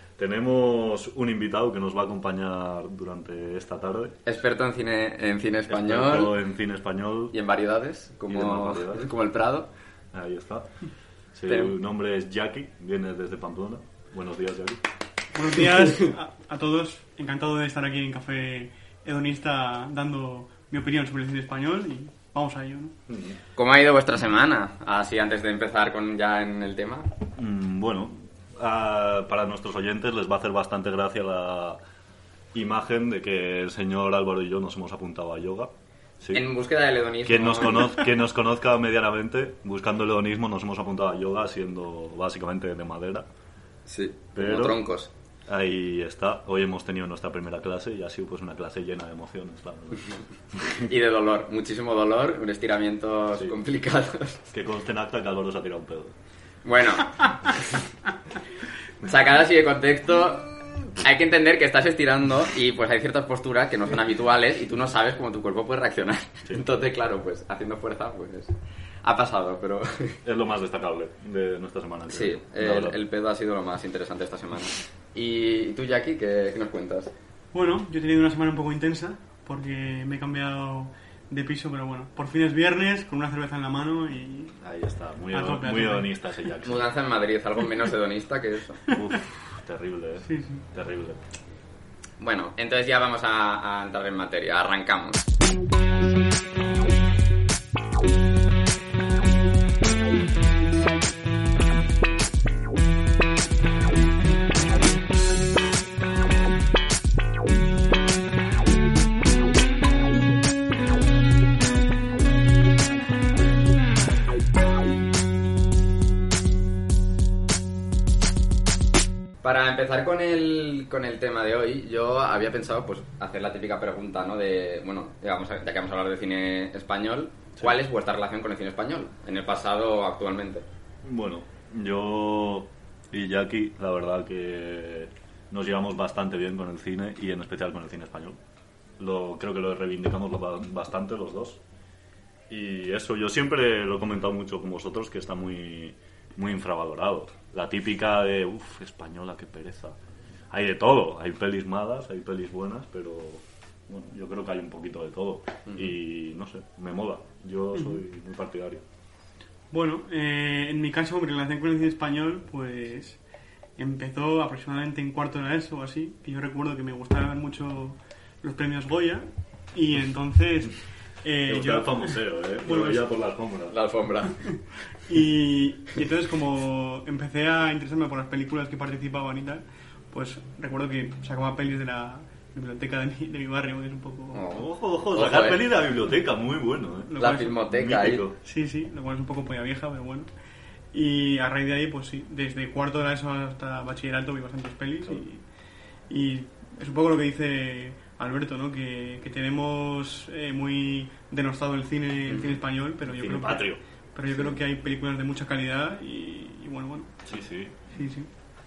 Tenemos un invitado que nos va a acompañar durante esta tarde. Experto en cine, en cine Experto español en cine español. y en variedades, como, demás variedades. como el Prado. Ahí está. Su Pero- nombre es Jackie, viene desde Pamplona. Buenos días, Jackie. Buenos días a, a todos. Encantado de estar aquí en Café Hedonista dando mi opinión sobre el cine español y vamos a ello. ¿no? ¿Cómo ha ido vuestra semana? Así antes de empezar con ya en el tema. Mm, bueno, ah, para nuestros oyentes les va a hacer bastante gracia la imagen de que el señor Álvaro y yo nos hemos apuntado a yoga. Sí. En búsqueda del hedonismo. Quien nos, conoz- quien nos conozca medianamente, buscando el hedonismo, nos hemos apuntado a yoga siendo básicamente de madera. Sí, Pero- como troncos. Ahí está. Hoy hemos tenido nuestra primera clase y ha sido pues una clase llena de emociones, claro. Y de dolor, muchísimo dolor, un estiramientos Sí. complicados. que conste en acta que Álvaro se ha tirado un pedo. Bueno, sacada así de contexto, hay que entender que estás estirando y pues hay ciertas posturas que no son habituales y tú no sabes cómo tu cuerpo puede reaccionar. Entonces, claro, pues haciendo fuerza, pues ha pasado, pero Es lo más destacable de nuestra semana. sí, creo yo, la el, verdad. el pedo ha sido lo más interesante esta semana. ¿Y tú, Jackie, qué, qué nos cuentas? Bueno, yo he tenido una semana un poco intensa porque me he cambiado de piso, pero bueno, por fin es viernes con una cerveza en la mano y Ahí está. Muy, A hedon- tope, a muy tope. hedonista ese Jackson. Mudanza en Madrid, algo menos hedonista que eso. Uf, terrible, eh. sí, sí. Terrible. Bueno, entonces ya vamos a, a entrar en materia, arrancamos. Para empezar con el, con el tema de hoy, yo había pensado pues hacer la típica pregunta, ¿no? De, bueno, ya, vamos a- ya que vamos a hablar de cine español, ¿cuál es vuestra relación con el cine español? En el pasado o actualmente. Bueno, yo y Jackie, la verdad que nos llevamos bastante bien con el cine y en especial con el cine español. Lo, creo que lo reivindicamos lo ba- bastante los dos. Y eso, yo siempre lo he comentado mucho con vosotros que está muy, muy infravalorado. La típica de, uff, española, qué pereza. Hay de todo, hay pelis malas, hay pelis buenas, pero bueno, yo creo que hay un poquito de todo. Y no sé, me mola. Yo soy muy partidario. Bueno, eh, en mi caso, mi relación con el cine español, pues empezó aproximadamente en cuarto de la ESO o así, que yo recuerdo que me gustaba ver mucho los premios Goya, y entonces... eh, Me yo- gustaba el famoseo, ¿eh? Lo Bueno, veía sí. por las alfombra. La alfombra. Y, y entonces como empecé a interesarme por las películas que participaban y tal, pues recuerdo que sacaba pelis de la biblioteca de mi, de mi barrio, que es un poco... Oh. Ojo, ojo, Ojo, sacar eh. pelis de la biblioteca, muy bueno, ¿eh? Lo La cual es filmoteca ahí. Mítico. Sí, sí, lo cual es un poco polla vieja, pero bueno. Y a raíz de ahí, pues sí, desde cuarto de la ESO hasta bachillerato vi bastantes pelis y, y es un poco lo que dice Alberto, ¿no? Que, que tenemos eh, muy denostado el cine, el cine español, pero yo Mm. Cine creo patrio. que... Pero yo creo que hay películas de mucha calidad y, y bueno, bueno, Sí, sí. sí, sí.